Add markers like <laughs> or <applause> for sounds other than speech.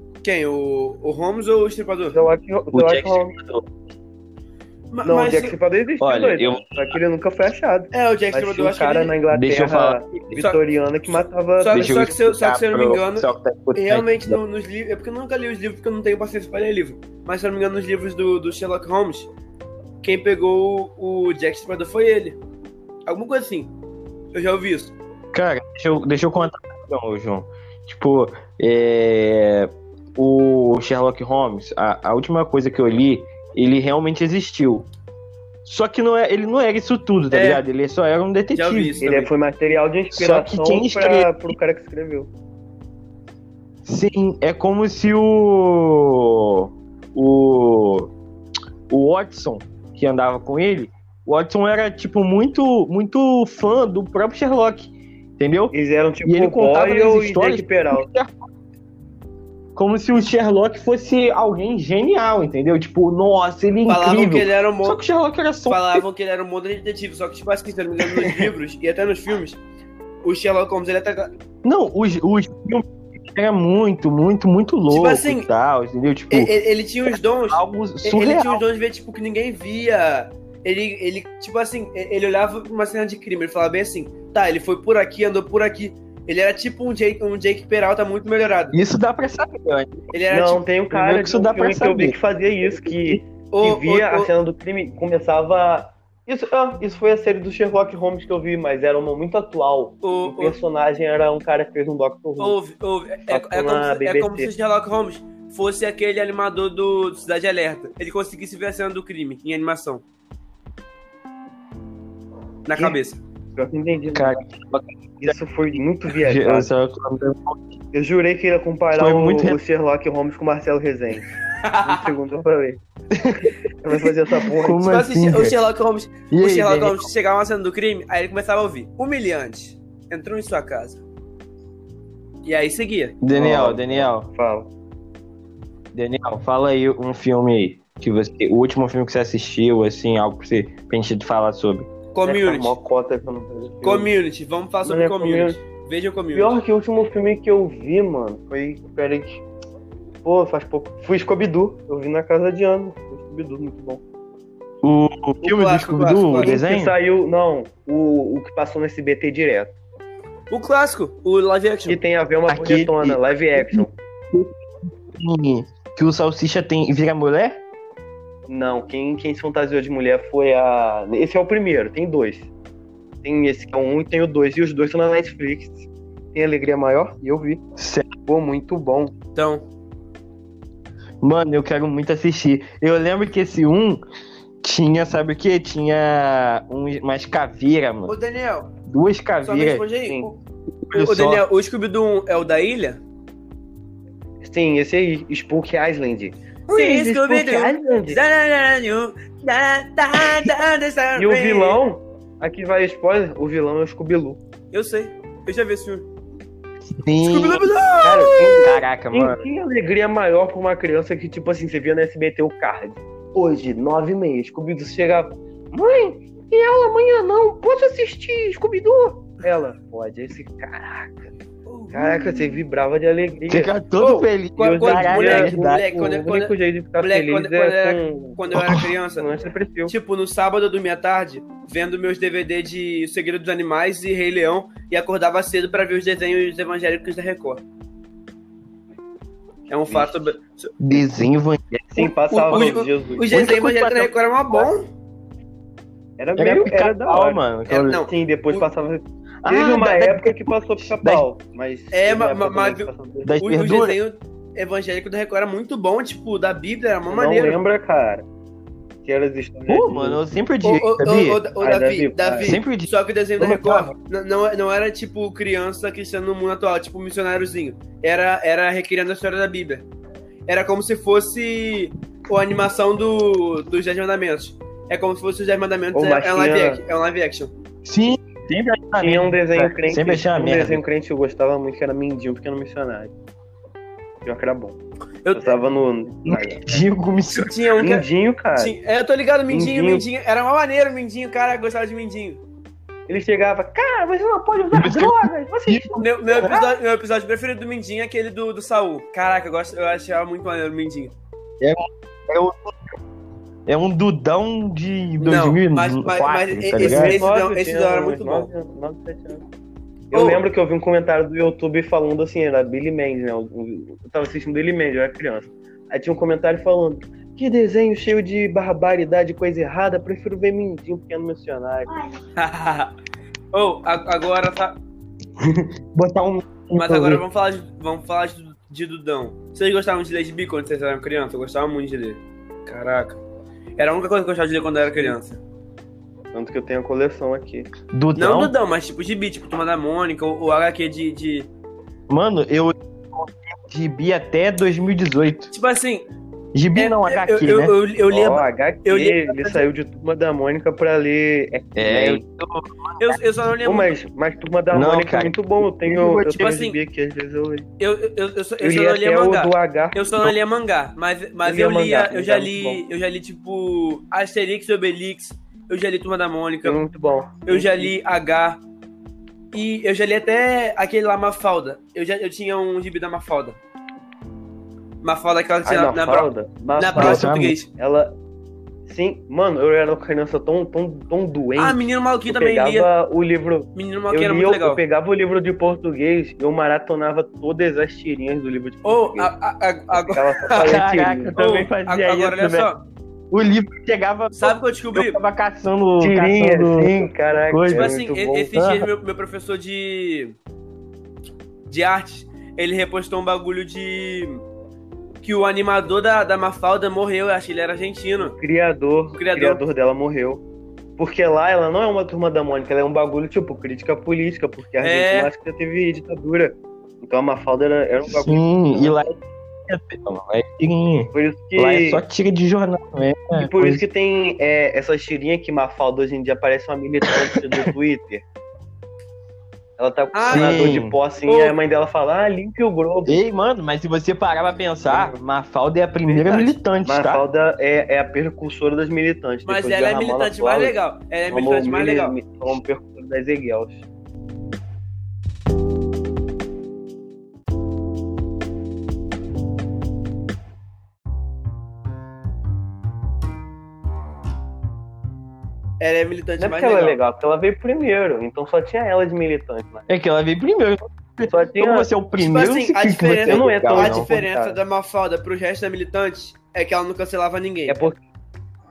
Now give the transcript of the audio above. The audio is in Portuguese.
Quem? O, o Holmes ou o Stripador? Sherlock, o Sherlock Jack Holmes. Stripador. Ma- Não, o mas, Jack Stripador existiu, Olha, doido. eu- Só que ele nunca foi achado. é, o Jack Mas Stripador, tinha um acho que cara ele, é na Inglaterra... Deixa eu falar. vitoriana que matava. Só- Deixa que se eu- só que se eu não me explicar pro engano, pessoal que tá escutando. Realmente, no- nos livros. É porque eu nunca li os livros, porque eu não tenho paciência para ler livro. Mas, se eu não me engano, nos livros do, do Sherlock Holmes, quem pegou o, o Jack Stripador foi ele. Alguma coisa assim. Eu já ouvi isso. Cara, deixa eu, deixa eu contar, então, João. Tipo, é, o Sherlock Holmes, a, a última coisa que eu li, ele realmente existiu. Só que não é, ele não era isso tudo, tá É. ligado? Ele só era um Já ouvi detetive. isso. Ele também. foi material de inspiração Só que quem pra, escreve- pro cara que escreveu. Sim, é como se o. O. O Watson, que andava com ele, o Watson era, tipo, muito, muito fã do próprio Sherlock. Entendeu? Eles eram tipo E ele contava as Boyle e histórias- Jack Peral. Então. Como se o Sherlock fosse alguém genial, entendeu? Tipo, nossa, ele é Falavam que incrível. ele era um Só bom. que o Sherlock era só. Falavam que ele era um bom detetive. Só que, tipo assim, se eu não me engano, nos livros e até nos filmes, o Sherlock Holmes, ele até. Não, os, os filmes era muito, muito, muito louco assim, e tal, entendeu? Tipo, Ele, ele tinha os dons. algo Ele surreal. tinha os dons de ver, tipo, que ninguém via. Ele, ele, tipo assim, ele olhava pra uma cena de crime, ele falava bem assim, tá, ele foi por aqui, andou por aqui. Ele era tipo um Jake, um Jake Peralta muito melhorado. Isso dá pra saber, né? Ele era não, tipo. tem um cara que isso de um dá pra filme que eu vi saber. que fazia isso, que, que o- via o- a cena do crime, começava... Isso, ah, isso foi a série do Sherlock Holmes que eu vi, mas era uma muito atual. o- O o- o- personagem era um cara que fez um Doctor Who. ouve, ouve. É, é Passou como na se, é como BBC. se o Sherlock Holmes fosse aquele animador do, do Cidade Alerta. Ele conseguisse ver a cena do crime em animação. Na Que? cabeça. Eu não entendi. né? Cara, é Isso foi muito É, o viajado. Sherlock Holmes era Eu jurei que ia comparar Foi o, muito- o Sherlock Holmes com o Marcelo Rezende. Um segundo eu falei. Eu vou fazer essa porra. Como Tipo assim, assim, o velho? Sherlock Holmes E o aí, Sherlock Denis? Holmes chegava na cena do crime, aí ele começava a ouvir. Humilhante. Entrou em sua casa. E aí seguia. Daniel, Ó. Daniel, Fala. Daniel, fala aí um filme aí. Que você, o último filme que você assistiu, assim, algo pra, você, pra gente falar sobre. Essa Community. mó cota que eu não é vejo filme. Community. Vamos falar sobre Mas é community. Veja o community. Pior que o último filme que eu vi, mano, foi. Peraí. que- Pô, faz pouco. Fui Scooby-Doo. Eu vi na casa de Ana. Fui Scooby-Doo, muito bom. O, o filme do clássico, Scooby-Doo, clássico, o O que desenho? saiu. Não, o, o que passou no SBT direto. O clássico, o live action. Que tem a ver uma Aquele- bonitona, live action. Que o Salsicha tem vira mulher? Não, quem, quem se fantasiou de mulher foi a. Esse é o primeiro, tem dois. Tem esse que é um e tem o dois. E os dois são na Netflix. Tem Alegria Maior? E eu vi. Sério? Pô, muito bom. Então, Mano, eu quero muito assistir. Eu lembro que esse um tinha, sabe o quê? Tinha um, umas caveiras, ô mano. Daniel, Duas só me caveiras. responde aí. sim. O, Olha o só. Daniel, o Scooby-Doo é o da ilha? Sim, esse aí, Spook Island. Sim, Sim, Scooby-Doo. Island. E o vilão, aqui vai spoiler, o vilão é o Scooby-Loo. Eu sei. Eu já vi esse filme. Sim. Scooby-Doo! Cara, tem, Caraca, tem- mano. tem alegria maior pra uma criança que, tipo assim, você via no SBT o card. Hoje, nove e meia, Scooby-Doo chega... Mãe, tem aula amanhã não, posso assistir Scooby-Doo? Ela, pode. Esse caraca. Caraca, você vibrava de alegria. Fica todo Ô, feliz. é E hoje quando- em dia, moleque, o- moleque, o quando- único quando- jeito de ficar moleque, feliz quando- quando é era- com... Uhum. Quando eu era criança, com antidepressivo. Tipo, no sábado eu dormia tarde, vendo meus DVD de O Segredo dos Animais e Rei Leão, e acordava cedo pra ver os desenhos evangélicos da Record. É um fato. sobre- Desenho evangélico. Sim, passava o- no Jesus. Os Muita desenhos coisa evangélicos da pra- Record eram uma bom. Era Era meio... Era da pica-pau, hora. mano. É, não. Sim, depois O- passava Teve Ah, uma da- da- época que passou pica-pau, mas. É, teve uma ma- ma- época também que passou- Das O, o verduras. desenho evangélico da Record era muito bom, tipo, da Bíblia era uma Não maneira. lembra, cara? Que era as histórias. Pô, de- mano, eu sempre Ô, odiei, ô, sabia? ô, ô, ô, Ah, Davi, Davi, Davi, ah, sempre odiei. só que o desenho da Ô, meu Record n- não, não era tipo criança cristã no mundo atual, tipo missionáriozinho. Era, era recriando a história da Bíblia. Era como se fosse a animação do, dos Dez Mandamentos. É como se fosse os Dez Mandamentos, Ô, é, mas é, um live tinha- action, é um live action. Sim, sempre achei uma Tinha um desenho merda. crente. Sempre achei uma tinha um merda. desenho crente que eu gostava muito, que era Mindinho, porque era um missionário. Pior que era bom. Eu, Eu tava no. Digo, me sinto- tinha um cara. Mindinho, cara. tinha- é, eu tô ligado, Mindinho, Mindinho. Mindinho. Era uma maneira, Mindinho, cara, eu gostava de Mindinho. Ele chegava, cara, você não pode usar drogas, você Meu, meu, episódio, meu episódio preferido do Mindinho é aquele do, do Saul. Caraca, eu, gosto, eu achava muito maneiro o Mindinho. <laughs> É um Dudão de Não, mas- 2004, mas- mas tá esse- ligado? esse- não, esse não era muito Eu Ô. lembro que eu vi um comentário do YouTube falando assim, era Billy Mendes, né? Eu, eu tava assistindo Billy Mendes, eu era criança. Aí tinha um comentário falando, que desenho cheio de barbaridade, coisa errada, prefiro ver Mindinho, pequeno missionário. Ou, a- agora tá. Botar um... Mas agora vamos falar de, vamos falar de, de Dudão. Vocês gostavam de ler gibi quando vocês eram criança? Eu gostava muito de ler. Caraca. Era a única coisa que eu gostava de ler quando eu era criança. Tanto que eu tenho a coleção aqui. Não, Dudão? Dudão, mas tipo gibi, tipo Turma da Mônica ou, ou HQ de, de. Mano, eu gibi até 2018. Tipo assim. Gibi é- não, eu- HQ, eu, né? eu, eu lia. Ó, HQ, eu li- ele saiu de Turma da Mônica pra ler... É, X-Men. Eu, eu só não Pô, lembro. mas, mas Turma da Não, Mônica cara. é muito bom, eu tenho, Eu vou eu te- tenho Tipo gibi aqui, às vezes eu leio. Eu, eu, eu, eu, só- eu Eu só li não até lia o mangá. do H. então, Eu só não lia mangá, mas, mas eu, Eu lia lia, mangá, eu já mangá é li, muito eu já li tipo Asterix e Obelix, eu já li Turma da Mônica, É muito bom. Eu já li H. E eu já li até aquele lá, Mafalda. Eu, já, eu tinha um gibi da Mafalda. Mafalda, aquela que Ai, tinha na, na, na, bro- fralda? Na, na fralda, brocha em português. Ela. Sim, mano, eu era uma criança tão, tão, tão doente. Ah, Menino Maluquinho eu também pegava lia. o livro. Menino Eu, Maluquinho era lia- muito eu legal. pegava o livro de português e eu maratonava todas as tirinhas do livro de Ou, português. a- a- a- agora, Ficava só fazendo Caraca, tirinha. eu também ou, fazia agora isso, olha velho. só. O livro chegava... Sabe o que eu Eu descobri? tava caçando... Tirinha, caçando... sim, caraca. tá coisa. Tipo é assim, muito e- bom. esses dias meu, meu professor de. de artes, ele repostou um bagulho de. que o animador da, da Mafalda morreu, eu acho que ele era argentino. O criador, o criador. criador. dela morreu. Porque lá ela não é uma turma da Mônica, ela é um bagulho tipo crítica política, porque É. a Argentina acho que já teve ditadura. Então a Mafalda era, era um bagulho. Sim, e lá... É tirinha. Por isso que. Lá é só tira de jornal, né? E por isso que tem é, essas tirinhas que Mafalda hoje em dia parece uma militante <laughs> do Twitter. Ela tá com Ah, um senador sim. de posse Pô. e a mãe dela fala, ah, limpe o Globo. Ei, mano, mas se você parar pra pensar, Mafalda é a primeira Verdade. militante, tá? Mafalda é, é a percursora das militantes. Mas Depois ela é da a Ramona militante mais Flowers, legal. Ela é a como militante mais mili- legal. mi- Como percursora das Eguels. Ela é a militante Não é mais porque ela legal. é legal, porque ela veio primeiro. Então só tinha ela de militante. Né? É que ela veio primeiro. Só Então tinha... você é o primeiro. assim, não significa a que você diferença- não é tão legal, A não, diferença coitada. da Mafalda pro resto da militante é que ela não cancelava ninguém. <laughs> É porque...